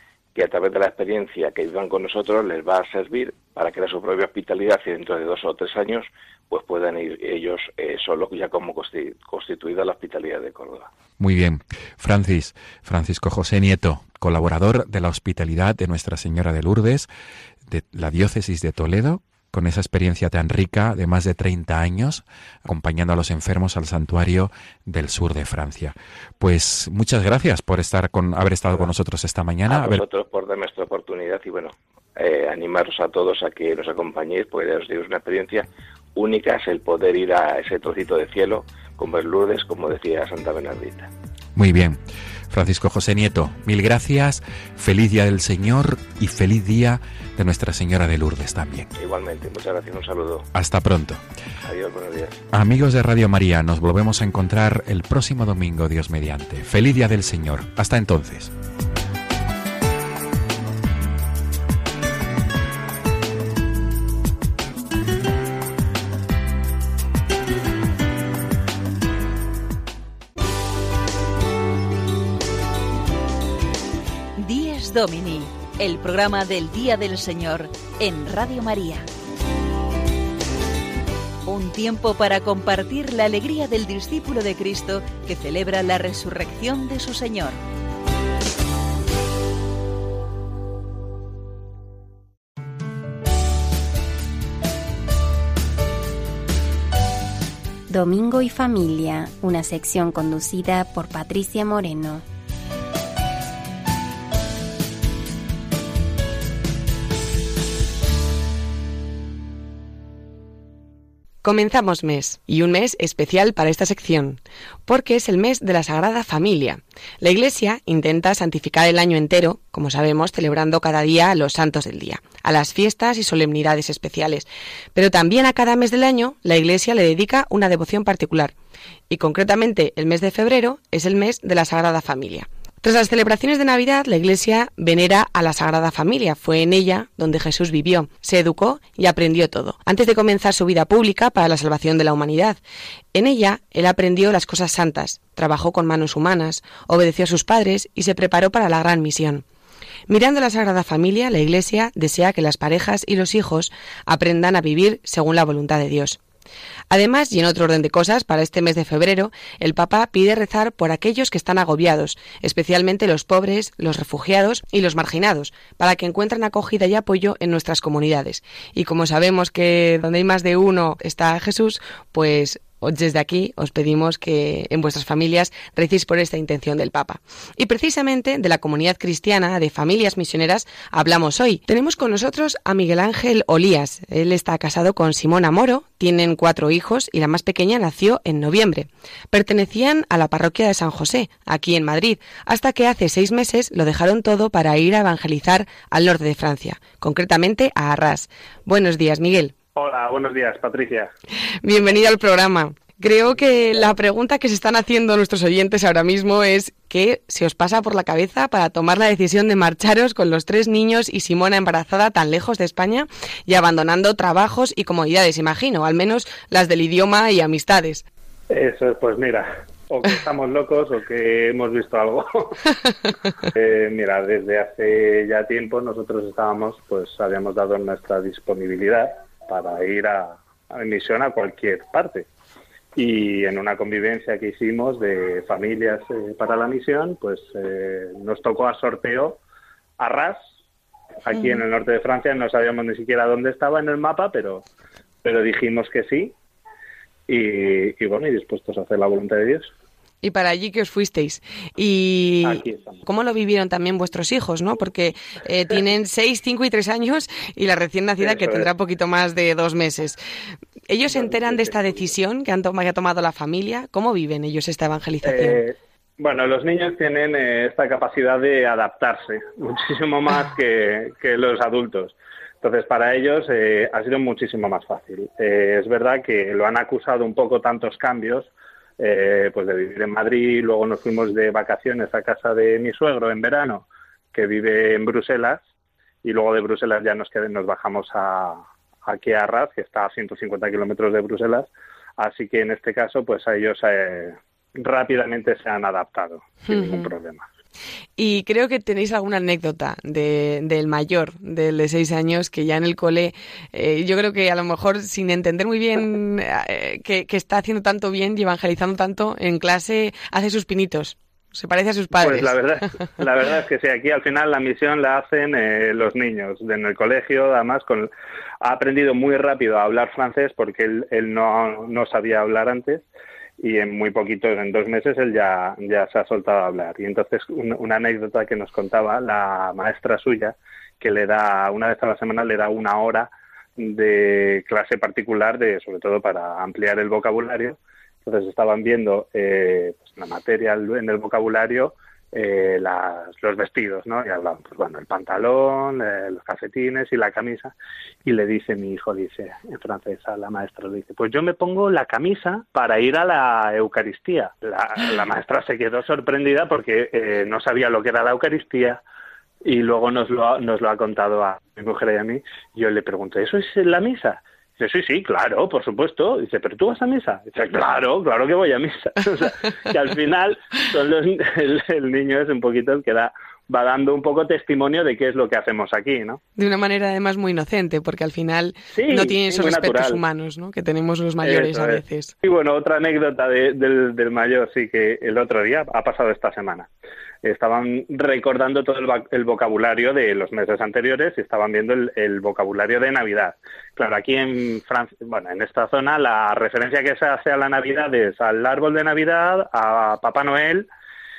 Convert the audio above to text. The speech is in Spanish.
que a través de la experiencia que vivan con nosotros les va a servir para crear su propia hospitalidad y dentro de dos o tres años pues puedan ir ellos eh, solos ya como consti- constituida la hospitalidad de Córdoba. Muy bien. Francis, Francisco José Nieto, colaborador de la hospitalidad de Nuestra Señora de Lourdes, de la diócesis de Toledo, con esa experiencia tan rica de más de 30 años, acompañando a los enfermos al santuario del sur de Francia. Pues muchas gracias por estar con, haber estado con nosotros esta mañana. a haber- vosotros por darme esta oportunidad y bueno, eh, animaros a todos a que nos acompañéis, porque os digo, es una experiencia única, es el poder ir a ese trocito de cielo, como es Lourdes, como decía Santa Bernardita. Muy bien. Francisco José Nieto, mil gracias, feliz día del Señor y feliz día de Nuestra Señora de Lourdes también. Igualmente, muchas gracias, un saludo. Hasta pronto. Adiós, buenos días. Amigos de Radio María, nos volvemos a encontrar el próximo domingo, Dios mediante. Feliz día del Señor. Hasta entonces. Domini, el programa del Día del Señor en Radio María. Un tiempo para compartir la alegría del discípulo de Cristo que celebra la resurrección de su Señor. Domingo y Familia, una sección conducida por Patricia Moreno. Comenzamos mes, y un mes especial para esta sección, porque es el mes de la Sagrada Familia. La Iglesia intenta santificar el año entero, como sabemos, celebrando cada día a los santos del día, a las fiestas y solemnidades especiales, pero también a cada mes del año la Iglesia le dedica una devoción particular, y concretamente el mes de febrero es el mes de la Sagrada Familia. Tras las celebraciones de Navidad, la Iglesia venera a la Sagrada Familia. Fue en ella donde Jesús vivió, se educó y aprendió todo, antes de comenzar su vida pública para la salvación de la humanidad. En ella, él aprendió las cosas santas, trabajó con manos humanas, obedeció a sus padres y se preparó para la gran misión. Mirando la Sagrada Familia, la Iglesia desea que las parejas y los hijos aprendan a vivir según la voluntad de Dios. Además, y en otro orden de cosas, para este mes de febrero, el Papa pide rezar por aquellos que están agobiados, especialmente los pobres, los refugiados y los marginados, para que encuentren acogida y apoyo en nuestras comunidades. Y como sabemos que donde hay más de uno está Jesús, pues desde aquí os pedimos que en vuestras familias recéis por esta intención del Papa. Y precisamente de la comunidad cristiana de familias misioneras hablamos hoy. Tenemos con nosotros a Miguel Ángel Olías. Él está casado con Simona Moro, tienen cuatro hijos y la más pequeña nació en noviembre. Pertenecían a la parroquia de San José, aquí en Madrid, hasta que hace seis meses lo dejaron todo para ir a evangelizar al norte de Francia, concretamente a Arras. Buenos días, Miguel. Hola, buenos días, Patricia. Bienvenida al programa. Creo que la pregunta que se están haciendo nuestros oyentes ahora mismo es ¿qué se os pasa por la cabeza para tomar la decisión de marcharos con los tres niños y Simona embarazada tan lejos de España y abandonando trabajos y comodidades, imagino, al menos las del idioma y amistades. Eso, pues mira, o que estamos locos o que hemos visto algo. Eh, mira, desde hace ya tiempo nosotros estábamos, pues habíamos dado nuestra disponibilidad para ir a, a misión a cualquier parte. Y en una convivencia que hicimos de familias eh, para la misión, pues eh, nos tocó a sorteo Arras, aquí en el norte de Francia. No sabíamos ni siquiera dónde estaba en el mapa, pero, pero dijimos que sí. Y, y bueno, y dispuestos a hacer la voluntad de Dios y para allí que os fuisteis. ¿Y cómo lo vivieron también vuestros hijos? ¿no? Porque eh, tienen 6, 5 y 3 años y la recién nacida que tendrá poquito más de dos meses. ¿Ellos se enteran de esta decisión que, han ha tomado la familia? ¿Cómo viven ellos esta evangelización? Eh, bueno, los niños tienen eh, esta capacidad de adaptarse muchísimo más que, que los adultos. Entonces, para ellos ha sido muchísimo más fácil. es verdad que lo han acusado un poco tantos cambios, eh, pues de vivir en Madrid, luego nos fuimos de vacaciones a casa de mi suegro en verano, que vive en Bruselas, y luego de Bruselas ya nos, nos bajamos a, aquí a Arras, que está a 150 kilómetros de Bruselas, así que en este caso, pues a ellos eh, rápidamente se han adaptado sin ningún problema. Y creo que tenéis alguna anécdota de, del mayor, del de seis años, que ya en el cole, eh, yo creo que a lo mejor sin entender muy bien eh, que, está haciendo tanto bien y evangelizando tanto en clase, hace sus pinitos. Se parece a sus padres. Pues la verdad, la verdad es que sí, aquí al final la misión la hacen eh, los niños. En el colegio, además, con, ha aprendido muy rápido a hablar francés porque él, él no, no sabía hablar antes y en muy poquito, en dos meses, él ya, ya se ha soltado a hablar. Y entonces una anécdota que nos contaba la maestra suya, que le da, una vez a la semana, le da una hora de clase particular, de, sobre todo para ampliar el vocabulario. Entonces estaban viendo eh, pues, la materia en el vocabulario eh, los vestidos, ¿no? Y hablan, pues bueno, el pantalón, eh, los calcetines y la camisa. Y le dice mi hijo, dice en francés a la maestra, le dice, pues yo me pongo la camisa para ir a la Eucaristía. La, maestra se quedó sorprendida porque eh, no sabía lo que era la Eucaristía y luego nos lo, nos lo ha contado a mi mujer y a mí. Yo le pregunto, ¿eso es la misa? Dice, sí, sí, claro, por supuesto. Dice, ¿pero tú vas a misa? Dice, claro, claro que voy a misa. O sea, que al final son los, el, niño es un poquito el que da, va dando un poco testimonio de qué es lo que hacemos aquí, ¿no? De una manera además muy inocente, porque al final no tiene esos respetos humanos, ¿no? Que tenemos los mayores a veces. Y bueno, otra anécdota del, del mayor, sí, que el otro día ha pasado esta semana estaban recordando todo el, vocabulario de los meses anteriores y estaban viendo el, vocabulario de Navidad. Claro, aquí en Francia, bueno, en esta zona la referencia que se hace a la Navidad es al árbol de Navidad, a Papá Noel